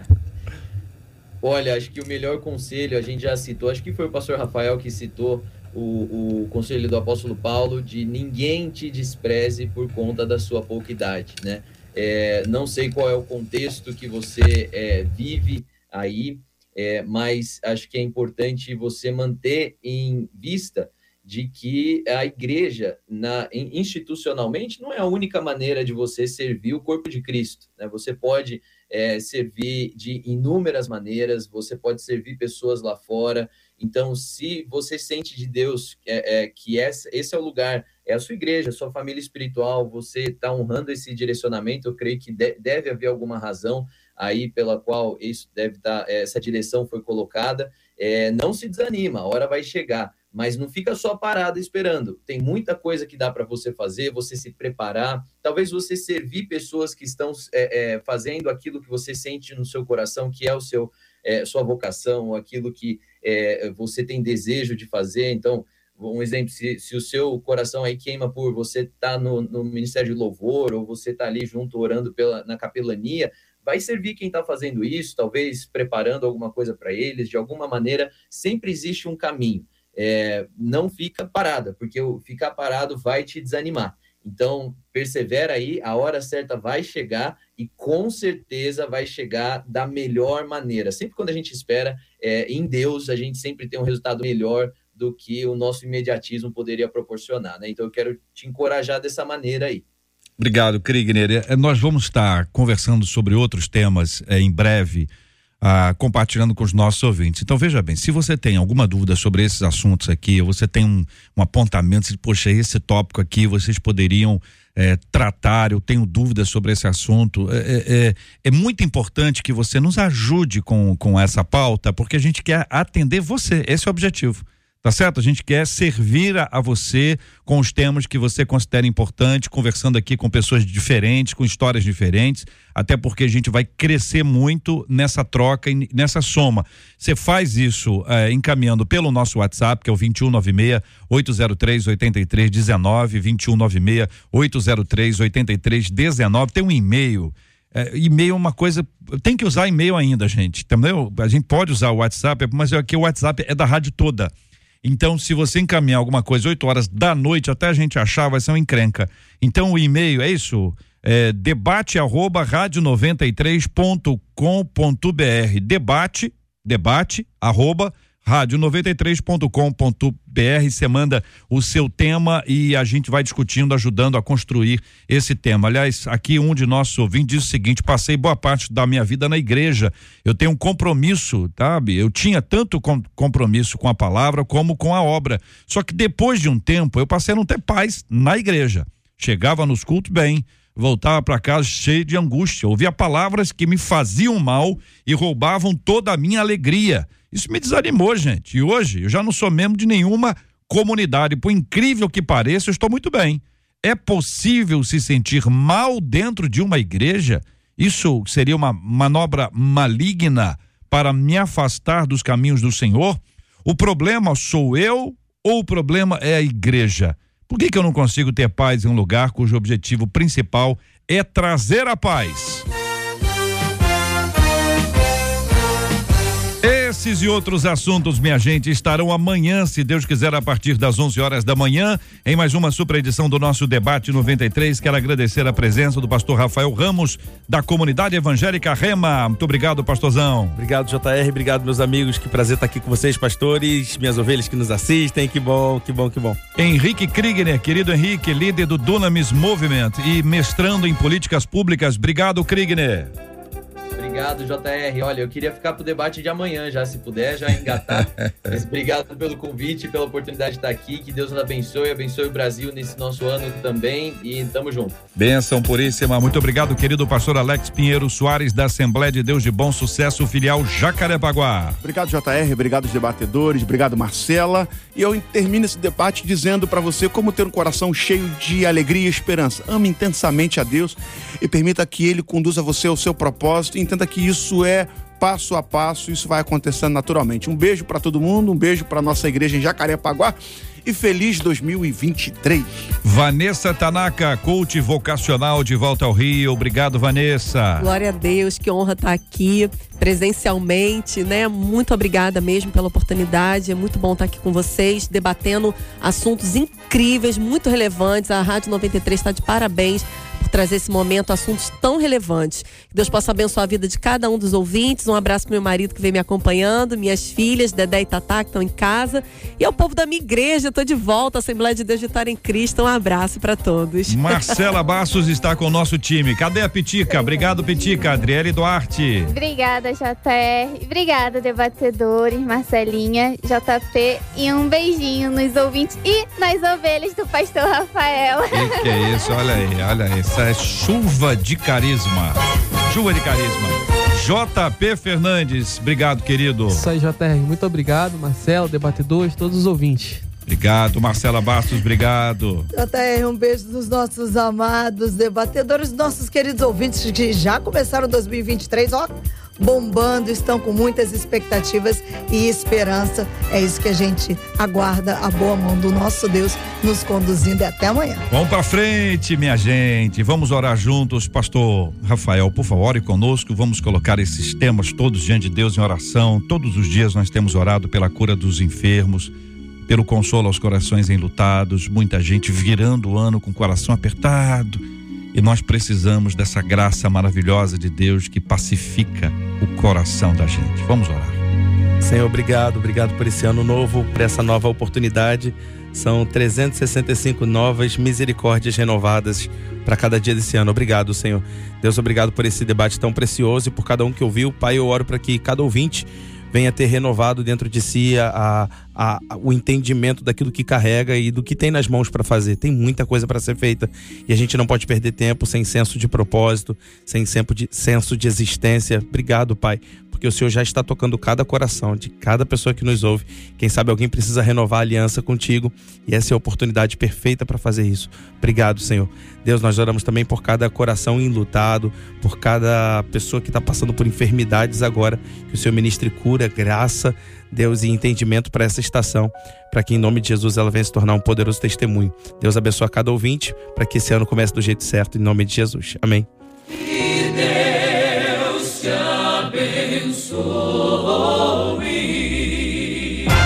Olha, acho que o melhor conselho, a gente já citou, acho que foi o pastor Rafael que citou o, o conselho do apóstolo Paulo de ninguém te despreze por conta da sua pouca idade, né? É, não sei qual é o contexto que você é, vive aí, é, mas acho que é importante você manter em vista de que a igreja, na, institucionalmente, não é a única maneira de você servir o corpo de Cristo. Né? Você pode é, servir de inúmeras maneiras, você pode servir pessoas lá fora. Então, se você sente de Deus é, é, que essa, esse é o lugar, é a sua igreja, a sua família espiritual, você está honrando esse direcionamento, eu creio que de, deve haver alguma razão aí pela qual isso deve estar, tá, essa direção foi colocada. É, não se desanima, a hora vai chegar mas não fica só parado esperando. Tem muita coisa que dá para você fazer, você se preparar, talvez você servir pessoas que estão é, é, fazendo aquilo que você sente no seu coração, que é o seu é, sua vocação, aquilo que é, você tem desejo de fazer. Então, um exemplo, se, se o seu coração aí queima por você estar tá no, no Ministério de Louvor, ou você está ali junto orando pela, na capelania, vai servir quem está fazendo isso, talvez preparando alguma coisa para eles, de alguma maneira, sempre existe um caminho é, não fica parada, porque ficar parado vai te desanimar. Então, persevera aí, a hora certa vai chegar e com certeza vai chegar da melhor maneira. Sempre quando a gente espera é, em Deus, a gente sempre tem um resultado melhor do que o nosso imediatismo poderia proporcionar. Né? Então, eu quero te encorajar dessa maneira aí. Obrigado, Krigner. É, nós vamos estar conversando sobre outros temas é, em breve ah, compartilhando com os nossos ouvintes. Então veja bem, se você tem alguma dúvida sobre esses assuntos aqui, você tem um, um apontamento de, poxa, esse tópico aqui vocês poderiam é, tratar, eu tenho dúvidas sobre esse assunto. É, é, é, é, muito importante que você nos ajude com, com essa pauta, porque a gente quer atender você. Esse é o objetivo. Tá certo? A gente quer servir a, a, você com os temas que você considera importante, conversando aqui com pessoas diferentes, com histórias diferentes, até porque a gente vai crescer muito nessa troca e nessa soma. Você faz isso é, encaminhando pelo nosso WhatsApp, que é o 2196 803 8319, 2196 803 8319. Tem um e-mail. É, e-mail é uma coisa. Tem que usar e-mail ainda, gente. Entendeu? A gente pode usar o WhatsApp, mas aqui o WhatsApp é da rádio toda. Então, se você encaminhar alguma coisa 8 horas da noite até a gente achar, vai ser uma encrenca. Então, o e-mail é isso? É debate arroba rádio93.com.br. Debate, debate arroba rádio93.com.br. Você manda o seu tema e a gente vai discutindo, ajudando a construir esse tema. Aliás, aqui um de nossos ouvintes diz o seguinte: passei boa parte da minha vida na igreja. Eu tenho um compromisso, sabe? Eu tinha tanto com, compromisso com a palavra como com a obra. Só que depois de um tempo, eu passei a não ter paz na igreja. Chegava nos cultos bem voltava para casa cheio de angústia, ouvia palavras que me faziam mal e roubavam toda a minha alegria. Isso me desanimou, gente. E hoje eu já não sou membro de nenhuma comunidade. Por incrível que pareça, eu estou muito bem. É possível se sentir mal dentro de uma igreja? Isso seria uma manobra maligna para me afastar dos caminhos do Senhor? O problema sou eu ou o problema é a igreja? Por que, que eu não consigo ter paz em um lugar cujo objetivo principal é trazer a paz? Esses e outros assuntos, minha gente, estarão amanhã, se Deus quiser, a partir das 11 horas da manhã, em mais uma super edição do nosso Debate 93. Quero agradecer a presença do pastor Rafael Ramos, da comunidade evangélica Rema. Muito obrigado, pastorzão. Obrigado, JR. Obrigado, meus amigos. Que prazer estar aqui com vocês, pastores, minhas ovelhas que nos assistem. Que bom, que bom, que bom. Henrique Krigner, querido Henrique, líder do Dunamis Movement e mestrando em políticas públicas. Obrigado, Krigner. Obrigado, JR. Olha, eu queria ficar pro debate de amanhã já, se puder, já engatar. Mas obrigado pelo convite, pela oportunidade de estar aqui. Que Deus nos abençoe, abençoe o Brasil nesse nosso ano também. E tamo junto. Benção puríssima. Muito obrigado, querido pastor Alex Pinheiro Soares, da Assembleia de Deus de Bom Sucesso, filial Jacarepaguá. Obrigado, JR. Obrigado, os debatedores. Obrigado, Marcela. E eu termino esse debate dizendo para você como ter um coração cheio de alegria e esperança. Ame intensamente a Deus e permita que Ele conduza você ao seu propósito. Entenda entenda que isso é passo a passo, isso vai acontecendo naturalmente. Um beijo para todo mundo, um beijo para nossa igreja em Jacarepaguá e feliz 2023. Vanessa Tanaka, coach vocacional de volta ao Rio. Obrigado, Vanessa. Glória a Deus, que honra estar aqui presencialmente, né? Muito obrigada mesmo pela oportunidade. É muito bom estar aqui com vocês, debatendo assuntos incríveis, muito relevantes. A Rádio 93 está de parabéns trazer esse momento, assuntos tão relevantes. Que Deus possa abençoar a vida de cada um dos ouvintes. Um abraço para meu marido que vem me acompanhando, minhas filhas, Dedé e Tatá, que estão em casa. E ao povo da minha igreja, estou de volta, Assembleia de Deus de Vitória em Cristo. Um abraço para todos. Marcela Bastos está com o nosso time. Cadê a Pitica? Obrigado, Pitica. Adriele Duarte. Obrigada, JR. Obrigada, debatedores, Marcelinha, JP. E um beijinho nos ouvintes e nas ovelhas do pastor Rafael. Que, que é isso? Olha aí, olha aí. É chuva de carisma. Chuva de carisma. JP Fernandes, obrigado, querido. Isso aí, JR. Muito obrigado, Marcelo, debatedores, todos os ouvintes. Obrigado, Marcela Bastos, obrigado. JR, um beijo dos nossos amados debatedores, nossos queridos ouvintes que já começaram 2023, ó, bombando, estão com muitas expectativas e esperança. É isso que a gente aguarda, a boa mão do nosso Deus nos conduzindo e até amanhã. Vamos pra frente, minha gente. Vamos orar juntos. Pastor Rafael, por favor, ore conosco. Vamos colocar esses temas todos diante de Deus em oração. Todos os dias nós temos orado pela cura dos enfermos, pelo consolo aos corações enlutados, muita gente virando o ano com o coração apertado. E nós precisamos dessa graça maravilhosa de Deus que pacifica o coração da gente. Vamos orar. Senhor, obrigado, obrigado por esse ano novo, por essa nova oportunidade. São 365 novas misericórdias renovadas para cada dia desse ano. Obrigado, Senhor. Deus, obrigado por esse debate tão precioso e por cada um que ouviu. Pai, eu oro para que cada ouvinte venha ter renovado dentro de si a, a, a, o entendimento daquilo que carrega e do que tem nas mãos para fazer. Tem muita coisa para ser feita e a gente não pode perder tempo sem senso de propósito, sem senso de, senso de existência. Obrigado, Pai, porque o Senhor já está tocando cada coração de cada pessoa que nos ouve. Quem sabe alguém precisa renovar a aliança contigo e essa é a oportunidade perfeita para fazer isso. Obrigado, Senhor. Deus, nós oramos também por cada coração enlutado, por cada pessoa que está passando por enfermidades agora. Que o Senhor ministre cura, graça, Deus, e entendimento para essa estação, para que em nome de Jesus ela venha se tornar um poderoso testemunho. Deus abençoe cada ouvinte, para que esse ano comece do jeito certo, em nome de Jesus. Amém. Abençoe.